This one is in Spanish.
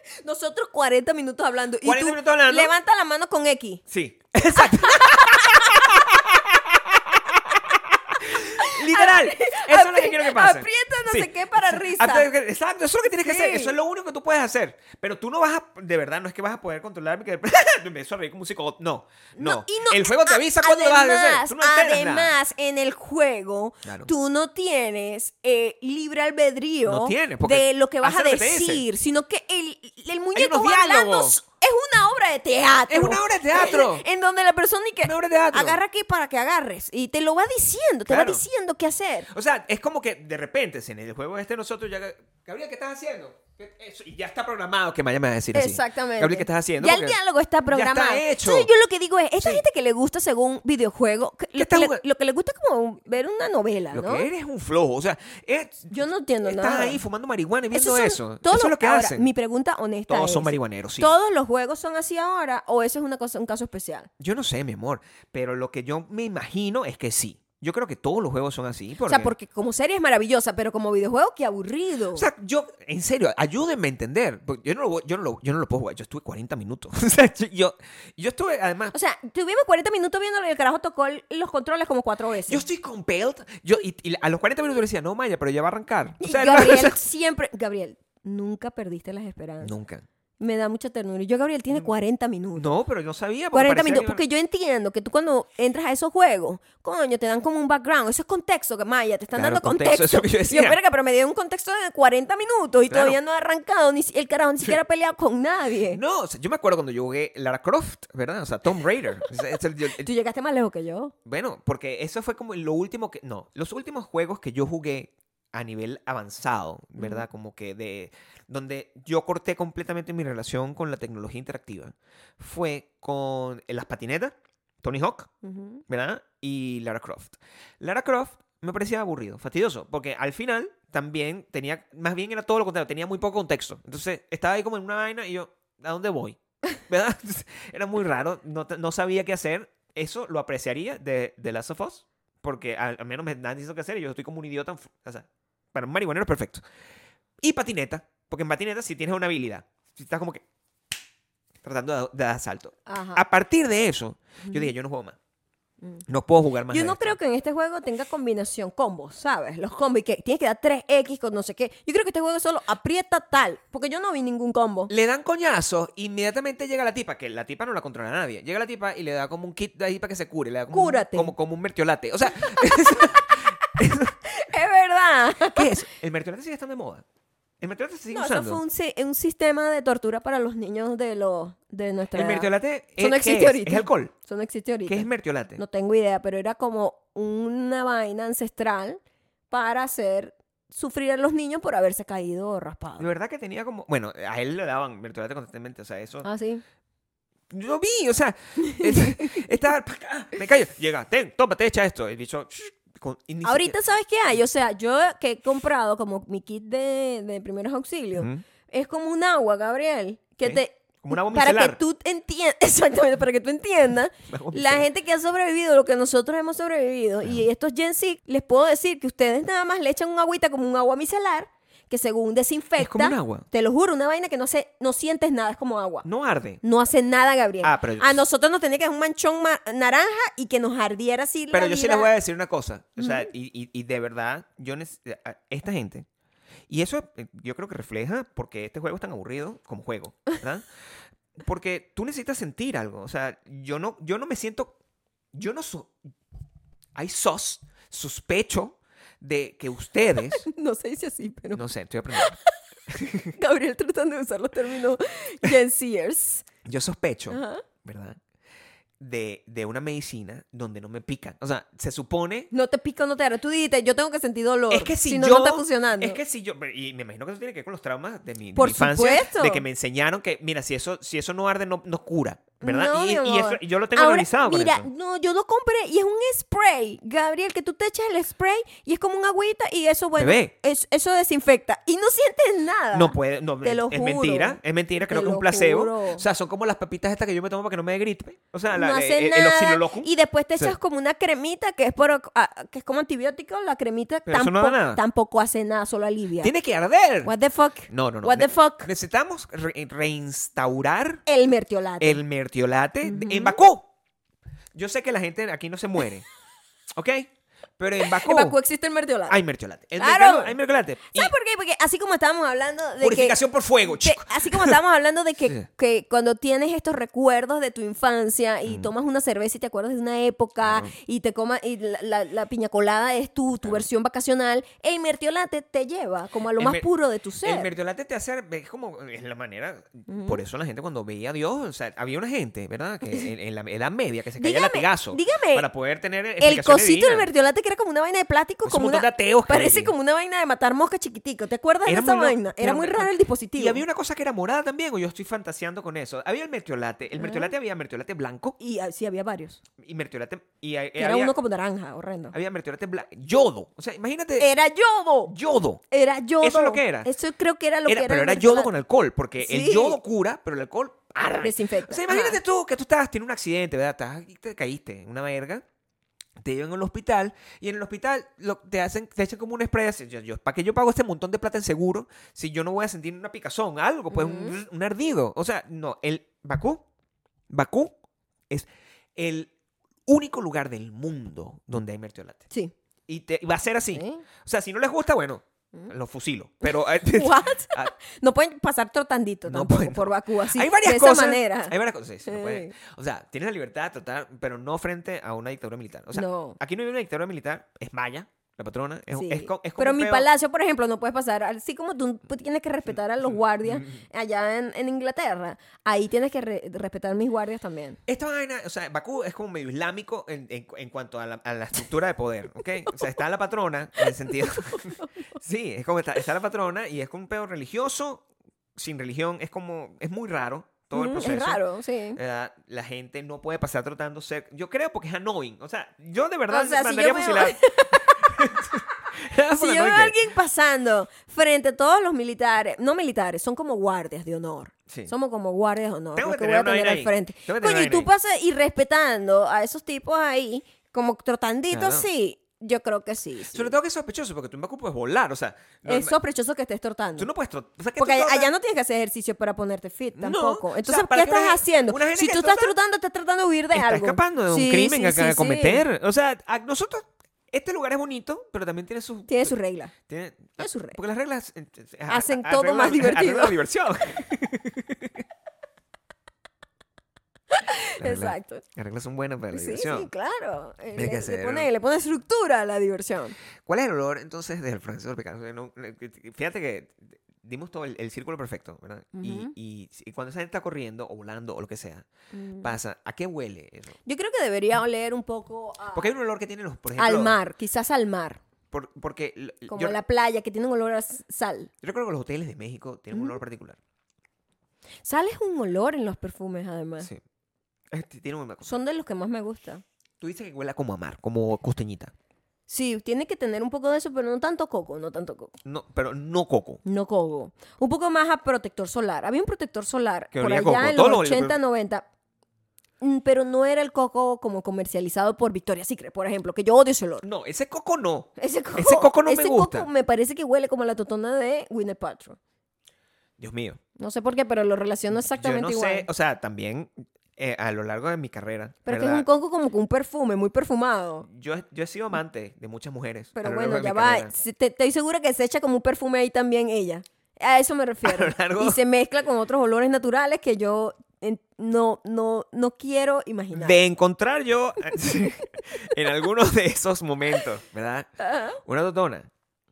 Nosotros 40 minutos hablando. y 40 tú minutos hablando. Levanta la mano con X. Sí, exacto. Literal, mal. Eso es lo que quiero que pase. Aprieta no Sí. sé qué para risa. Apri- Exacto, eso es lo que tienes que Sí. hacer. Eso es lo único que tú puedes hacer. Pero tú no vas a, de verdad, no es que vas a poder controlarme que me empiezo a reír como un psicólogo. No, no. y no- El juego te a- avisa cuándo lo vas a hacer. además- Tú no alteras nada. Además, en el juego, Claro. tú no tienes eh, libre albedrío No tienes, porque de lo que vas a hace lo que te dice. decir, sino que el, el muñeco unos va hablando. diálogos. s- Es una obra de teatro. Es una obra de teatro. en donde la persona y que Una obra de teatro. agarra aquí para que agarres. Y te lo va diciendo, te va Claro. diciendo qué hacer. O sea, es como que de repente, si en el juego este nosotros ya... Gabriel, ¿qué estás haciendo? ¿Qué- eso? Y ya está programado que Maya me va a decir así. Exactamente. Gabriel, ¿qué estás haciendo? Ya el Porque- diálogo está programado. Ya está hecho. Entonces yo lo que digo es, esta Sí. gente que le gusta según videojuego, que- lo, está que le, jugando? lo que le gusta es como ver una novela, Lo ¿no? que eres es un flojo. O sea, es- Yo no entiendo estás nada. ahí fumando marihuana y viendo Esos son eso. todos eso es los- lo que ahora, hacen. Mi pregunta honesta Todos son es, marihuaneros, sí. ¿Todos los juegos son así ahora o eso es una cosa, un caso especial? Yo no sé, mi amor, pero lo que yo me imagino es que sí. Yo creo que todos los juegos son así. O Porque, sea, porque como serie es maravillosa, pero como videojuego, qué aburrido. O sea, yo, en serio, ayúdenme a entender. porque Yo no lo, voy- yo no lo, yo no lo puedo jugar. Yo estuve 40 minutos. O sea, yo, yo, yo estuve, además, O sea, tuvimos 40 minutos viendo y el carajo tocó el- los controles como cuatro veces. yo estoy compelled. Yo, y, y a los 40 minutos le decía, no, Maya, pero ya va a arrancar. O Y sea, no, o Gabriel sea, siempre... Gabriel, nunca perdiste las esperanzas. nunca. Me da mucha ternura. Y yo, Gabriel, tiene 40 minutos. Mm. No, pero yo sabía. porque 40 parecía minutos. que iba- Porque yo entiendo que tú cuando entras a esos juegos, coño, te dan como un background. Eso es contexto, que Maya, te están Claro, dando contexto, contexto. eso que yo decía. espera que, pero me dieron un contexto de 40 minutos y Claro. todavía no ha arrancado, ni si- el carajo ni siquiera ha peleado con nadie. Eh, No, o sea, yo me acuerdo cuando yo jugué Lara Croft, ¿verdad? O sea, Tomb Raider. O sea, es el- yo- el- Tú llegaste más lejos que yo. Bueno, porque eso fue como lo último que... No, los últimos juegos que yo jugué a nivel avanzado, ¿verdad? Como que de... Donde yo corté completamente mi relación con la tecnología interactiva. Fue con eh, las patinetas, Tony Hawk, Ujú. ¿verdad? Y Lara Croft. Lara Croft me parecía aburrido, fastidioso, porque al final también tenía, más bien era todo lo contrario, tenía muy poco contexto. Entonces estaba ahí como en una vaina y yo, ¿a dónde voy? ¿Verdad? Entonces, Era muy raro, no, te- no sabía qué hacer. Eso lo apreciaría de, de Last of Us, porque al, al menos me dan diciendo qué hacer y yo estoy como un idiota. O sea, para un marihuanero es perfecto. Y patineta, porque en patineta si tienes una habilidad, si estás como que tratando de, de dar salto. Ajá. Mm. A partir de eso, yo dije, yo no juego más. No puedo jugar más. Yo a no esto. creo que en este juego tenga combinación combos, ¿sabes? Los combos y que tienes que dar 3X con no sé qué. Yo creo que este juego solo aprieta tal, porque yo no vi ningún combo. Le dan coñazos, inmediatamente llega la tipa, que la tipa no la controla nadie. Llega la tipa y le da como un kit de ahí para que se cure. Le da como un- Cúrate. como, como un mertiolate. O sea, Es verdad. ¿qué es? El mertiolate sigue estando de moda. El mertiolate se sigue No, eso usando. fue un, si- un sistema de tortura para los niños de los de nuestra El edad. mertiolate es, Eso no ¿qué existe es? ahorita. Es alcohol. Eso no existe ahorita. ¿Qué es mertiolate? No tengo idea, pero era como una vaina ancestral para hacer sufrir a los niños por haberse caído o De raspado. verdad que tenía como. Bueno, a él le daban mertiolate constantemente. O sea, eso. Ah, sí. Yo lo vi, o sea. es- estaba. pa' acá, Me callo. Llega, ten, tómate, echa esto. El bicho. shh, con- y ni Ahorita, ¿sabes qué hay? O sea, yo que he comprado como mi kit de, de primeros auxilios, siquiera- Ujú. es como un agua, Gabriel, que Sí. te... Como una bomba para que micelar. tú entiendas, exactamente, para que tú entiendas Una bomba la micelar. gente que ha sobrevivido, lo que nosotros hemos sobrevivido, y estos Gen Z, les puedo decir que ustedes nada más le echan un agüita como un agua micelar, que según desinfecta, Es como un agua. te lo juro, una vaina que no, hace, no sientes nada, es como agua. No arde. No hace nada, Gabriel. Ah, pero- A nosotros nos tenía que dar un manchón ma- naranja y que nos ardiera así la Pero yo sí vida. les voy a decir una cosa. O sea, y, y- y de verdad, yo neces- a- esta gente. Y eso eh, yo creo que refleja porque este juego es tan aburrido como juego, ¿verdad? Porque tú necesitas sentir algo. O sea, yo no, yo no me siento. Yo no. so- hay sos, sospecho de que ustedes. No se dice así, pero No sé, estoy aprendiendo. Gabriel tratando de usar los términos Gen Zers. Yo sospecho Ajá. ¿verdad? De, de una medicina donde no me pican. O sea, se supone... No te pica o no te arde. Tú dijiste, yo tengo que sentir dolor. Es que si, no, yo... no está funcionando. Es que si yo... pero- Y me imagino que eso tiene que ver con los traumas de mi, de Por mi infancia. supuesto. De que me enseñaron que, mira, si eso, si eso no arde, no, no cura. ¿Verdad? No, y, mi amor. y eso- y yo lo tengo Ahora, realizado con Mira, eso. no, yo lo compré y es un spray, Gabriel, que tú te echas el spray y es como un agüita y eso, bueno, Bebé. es- eso desinfecta. Y no sientes nada. No puede, no, Te lo es juro. mentira, es mentira, creo Te que es lo un placebo. juro. O sea, son como las papitas estas que yo me tomo para que no me dé gripe. O sea, la- no el, hace el- el nada. oxilolocum. y después te Sí. echas como una cremita que es por ah, que es como antibiótico, la cremita Pero eso no da tampoco, nada. tampoco hace nada, solo alivia. Tiene que arder. What the fuck? No, no, no. What the Ne- fuck? Necesitamos re- reinstaurar El mertiolate. el mertiolate en Bakú. Yo sé que la gente aquí no se muere. ¿Ok? Pero en Bakú. En Bakú existe el mertiolate. Hay mertiolate. En Ah. Claro. Belgrano Hay mertiolate. oh. Y ¿Sabes por qué? Porque así como estábamos hablando de que purificación por fuego, que- chico. así como estábamos hablando de que, Sí. que cuando tienes estos recuerdos de tu infancia Mm. y tomas una cerveza y te acuerdas de una época y te comas y la, la- la piña colada es tu, tu versión vacacional, el mertiolate te lleva como a lo El más mer- puro de tu El ser. mertiolate te hace, es como, es la manera, por eso la gente cuando veía a Dios, o sea, había una gente, ¿verdad? Que en, en la edad media, que se caía Dígame, latigazo. dígame, Para poder tener El explicaciones cosito del divinas. mertiolate que era como una vaina de plástico, Es un como montón una, de ateos que parece hay. como una vaina de matar mosca chiquitico. ¿Te acuerdas de esa muy loco, vaina? Era pero muy me- raro el dispositivo. Y había una cosa que era morada también, o yo estoy fantaseando con eso. Había el mertiolate. El mertiolate había mertiolate blanco Y, ah, sí, había varios. y mertiolate. Y hay- Que era Eh, había, uno como naranja, horrendo. había mertiolate blanco. Yodo. O sea, imagínate. Era yodo. yodo. Era yodo. ¿Eso es lo que era? Eso creo que era lo Era- que era. pero el era yodo mertiolate. con alcohol, porque el Sí. yodo cura, pero el alcohol arde. Desinfecta. O sea, imagínate Ajá. tú que tú estás, tienes un accidente, ¿verdad? Estás, y te caíste en una verga. Te llevan al hospital y en el hospital lo, te hacen te echan como un spray. Así, yo, ¿Para qué yo pago este montón de plata en seguro si yo no voy a sentir una picazón, algo, pues un, un ardido? O sea, no, el Bakú, Bakú es el único lugar del mundo donde hay mertiolate. Sí. Y, te, y va a ser así. ¿Eh? O sea, si no les gusta, bueno, ¿Mm? los fusilo. Pero What? Ah. no pueden pasar trotandito No tampoco pueden. por Bakú así. hay varias de cosas. esa manera. Hay varias cosas. sí, sí, no Sí. puede. O sea, tienes la libertad de tratar, pero no frente a una dictadura militar. O sea, no. aquí no hay una dictadura militar, es maya, la patrona. Es, sí. es co- es como Pero un mi peo- Mm. palacio, por ejemplo, no puedes pasar. Así como tú tienes que respetar a los guardias allá en, en Inglaterra, ahí tienes que re- respetar mis guardias también. Esta vaina, o sea, Bakú es como medio islámico en, en- en cuanto a la, a la estructura de poder, ¿ok? O sea, está la patrona, en el sentido... sí, es como está, está la patrona y es como un pedo religioso, sin religión, es como... Es muy raro todo el Mm, proceso. es raro, sí. Eh, la gente no puede pasar tratando ser. Yo creo porque es annoying. O sea, yo de verdad O sea, si mandaría yo a me- fusilar. Ah, Si yo veo a alguien pasando frente a todos los militares, no militares, son como guardias de honor. Sí. Somos como guardias de honor. Tengo los que que voy tener a una tener vaina al ahí. frente. Tengo que tener Coño, una y vaina tú ahí. pasas y respetando a esos tipos ahí, como trotandito Claro. así, yo creo que sí. sí. Sobre todo que es sospechoso porque tú en Bakú puedes volar. O sea, no- es sospechoso que estés trotando. tú no puedes. tro- o sea, que Porque tú allá, trotas- no tienes que hacer ejercicio para ponerte fit No, tampoco. o sea, Entonces, para ¿qué que una estás gente- haciendo? una gente Si que tú estás trota- trotando, estás tratando de huir de está algo. escapando de un Sí, crimen sí, que sí, acaba de sí. cometer. O sea, a nosotros. Este lugar es bonito, pero también tiene sus. Tiene su regla. tiene- tiene sus reglas. Porque las reglas. eh, eh, Hacen a- todo arreglan- más divertido. arreglan la diversión. Las reglas- Exacto. Las reglas son buenas para la Sí, diversión. sí, claro. Eh, Tiene que Le, ser- le pone, le pone estructura a la diversión. ¿Cuál es el olor entonces del Francisco Picado? Fíjate eh, que dimos todo el, el círculo perfecto, ¿verdad? Y- Ujú. y, si- y cuando esa gente está corriendo o volando o lo que sea, pasa, ¿a qué huele eso? Mm, Yo creo que debería oler un poco a- Porque hay un olor que tienen los, por ejemplo, Ah. al mar, quizás al mar, por- porque l- yo, como en la playa, que tiene un olor a s- sal. yo recuerdo que los hoteles de México tienen un olor particular. Sal es un olor en los perfumes, además. Sí. Este, tiene una cosa. Son de los que más me gusta. Tú dices que huele como a mar, como costeñita. Sí, tiene que tener un poco de eso, pero no tanto coco, no tanto coco. No, pero no coco. No coco. Un poco más a protector solar. Había un protector solar Que por olía a allá coco. en Todo los lo olía, 80, 90. mm, Pero no era el coco como comercializado por Victoria Secret, por ejemplo, que yo odio ese olor. No, ese coco no. Ese coco, Ese coco no me ese gusta. coco me parece que huele como la totona de Winnie Paltrow. Dios mío. No sé por qué, pero lo relaciono exactamente yo no igual. sé, o sea, también eh, a lo largo de mi carrera, pero que es ¿verdad? un coco como con un perfume, muy perfumado. Yo, he- yo he sido amante de muchas mujeres. a Pero lo bueno, largo de ya mi va. carrera. Se- Te, estoy segura que se echa como un perfume ahí también ella. A eso me refiero. largo- Y se mezcla con otros olores naturales que yo en- no, no, no quiero imaginar. De encontrar yo eh, en algunos de esos momentos, ¿verdad? Ajá. Una totona